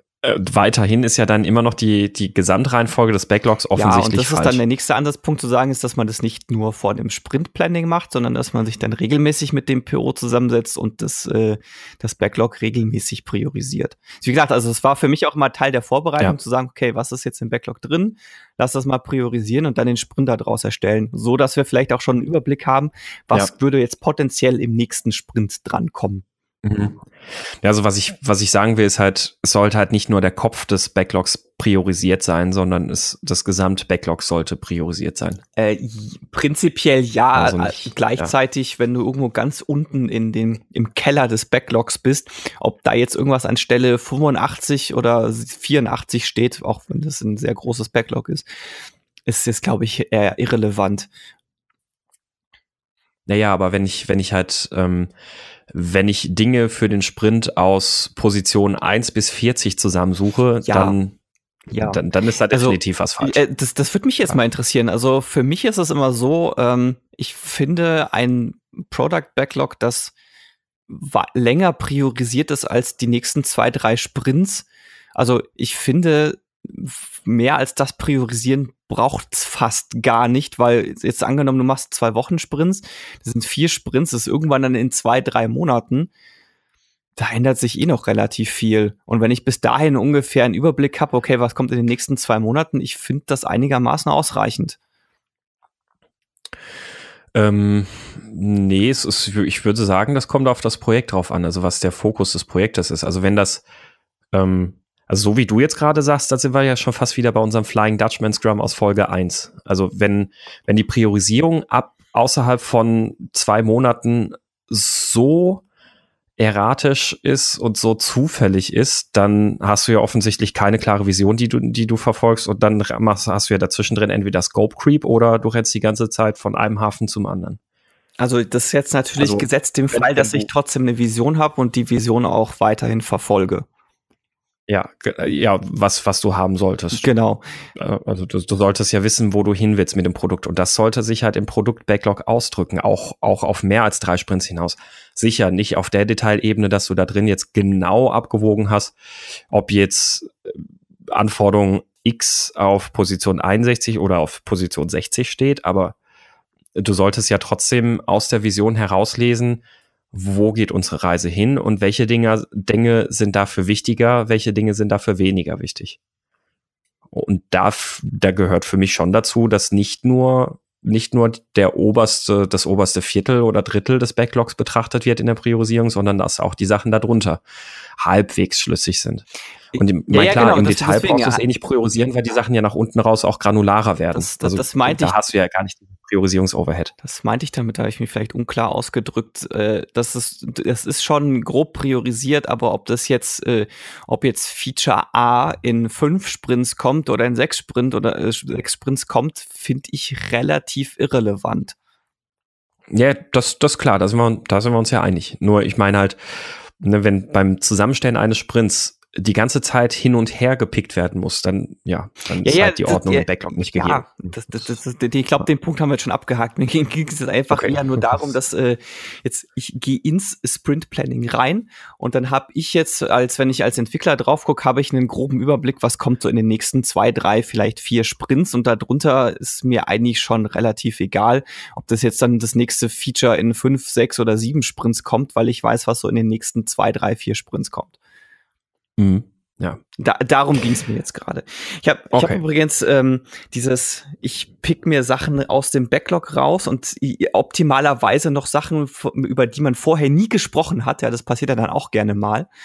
äh, weiterhin ist ja dann immer noch die, die Gesamtreihenfolge des Backlogs offensichtlich Ja, und das falsch. ist dann der nächste Ansatzpunkt zu sagen, ist, dass man das nicht nur vor dem Sprintplanning macht, sondern dass man sich dann regelmäßig mit dem PO zusammensetzt und das, äh, das Backlog regelmäßig priorisiert. Wie gesagt, also es war für mich auch mal Teil der Vorbereitung ja. zu sagen, okay, was ist jetzt im Backlog drin? Lass das mal priorisieren und dann den Sprint daraus erstellen, so dass wir vielleicht auch schon einen Überblick haben, was ja. würde jetzt potenziell im nächsten Sprint drankommen. Mhm. Ja, also was ich, was ich sagen will, ist halt, es sollte halt nicht nur der Kopf des Backlogs priorisiert sein, sondern es, das Gesamt-Backlog sollte priorisiert sein. Äh, prinzipiell ja, also nicht, äh, gleichzeitig, ja. wenn du irgendwo ganz unten in den, im Keller des Backlogs bist, ob da jetzt irgendwas an Stelle 85 oder 84 steht, auch wenn das ein sehr großes Backlog ist, ist jetzt, glaube ich, eher irrelevant. Naja, aber wenn ich, wenn ich halt, ähm, wenn ich Dinge für den Sprint aus Position 1 bis 40 zusammensuche, ja. dann ja. Dann, dann ist da also, definitiv also, was falsch. Äh, das, das würde mich jetzt ja. mal interessieren. Also für mich ist es immer so, ähm, ich finde ein Product Backlog, das länger priorisiert ist als die nächsten zwei, drei Sprints. Also ich finde, mehr als das priorisieren braucht's fast gar nicht, weil jetzt angenommen, du machst zwei Wochen Sprints, das sind vier Sprints, das ist irgendwann dann in zwei, drei Monaten. Da ändert sich eh noch relativ viel. Und wenn ich bis dahin ungefähr einen Überblick habe, okay, was kommt in den nächsten zwei Monaten, ich finde das einigermaßen ausreichend. Ähm, nee, es ist, ich würde sagen, das kommt auf das Projekt drauf an, also was der Fokus des Projektes ist. Also wenn das, ähm, also so wie du jetzt gerade sagst, da sind wir ja schon fast wieder bei unserem Flying Dutchman Scrum aus Folge 1. Also wenn, wenn die Priorisierung ab außerhalb von zwei Monaten so erratisch ist und so zufällig ist, dann hast du ja offensichtlich keine klare Vision, die du, die du verfolgst und dann machst, hast du ja dazwischen drin entweder Scope Creep oder du rennst die ganze Zeit von einem Hafen zum anderen. Also das ist jetzt natürlich also, gesetzt dem Fall, dass ich trotzdem eine Vision habe und die Vision auch weiterhin verfolge. Ja, äh, ja, was, was du haben solltest. Genau. Äh, also du, du solltest ja wissen, wo du hin willst mit dem Produkt. Und das sollte sich halt im Produkt-Backlog ausdrücken, auch, auch auf mehr als drei Sprints hinaus. Sicher nicht auf der Detailebene, dass du da drin jetzt genau abgewogen hast, ob jetzt äh, Anforderung X auf Position 61 oder auf Position 60 steht, aber du solltest ja trotzdem aus der Vision herauslesen, wo geht unsere Reise hin und welche Dinge, Dinge sind dafür wichtiger, welche Dinge sind dafür weniger wichtig. Und da, da gehört für mich schon dazu, dass nicht nur nicht nur der oberste, das oberste Viertel oder Drittel des Backlogs betrachtet wird in der Priorisierung, sondern dass auch die Sachen darunter halbwegs schlüssig sind. Und im, ja, ja, klar, genau, im Detail deswegen, brauchst du es eh nicht priorisieren, weil die Sachen ja nach unten raus auch granularer werden. Das, das, also, das meinte da ich. hast du ja gar nicht den Priorisierungsoverhead. Das meinte ich damit, da habe ich mich vielleicht unklar ausgedrückt. Äh, das, ist, das ist schon grob priorisiert, aber ob das jetzt, äh, ob jetzt Feature A in fünf Sprints kommt oder in sechs Sprint oder äh, sechs Sprints kommt, finde ich relativ irrelevant. Ja, das, das klar, da sind, wir, da sind wir uns ja einig. Nur ich meine halt, ne, wenn beim Zusammenstellen eines Sprints die ganze Zeit hin und her gepickt werden muss, dann ja, dann ja, ist halt die Ordnung ja, im Backlog nicht gegeben. Ja, das, das, das, ich glaube, den Punkt haben wir jetzt schon abgehakt. Mir ging es einfach okay. eher nur darum, dass äh, jetzt ich gehe ins Sprint Planning rein und dann habe ich jetzt, als wenn ich als Entwickler drauf gucke, habe ich einen groben Überblick, was kommt so in den nächsten zwei, drei, vielleicht vier Sprints und darunter ist mir eigentlich schon relativ egal, ob das jetzt dann das nächste Feature in fünf, sechs oder sieben Sprints kommt, weil ich weiß, was so in den nächsten zwei, drei, vier Sprints kommt. Mhm. Ja. Da, darum ging es mir jetzt gerade. Ich habe okay. hab übrigens ähm, dieses, ich pick mir Sachen aus dem Backlog raus und optimalerweise noch Sachen, über die man vorher nie gesprochen hat. Ja, das passiert ja dann auch gerne mal.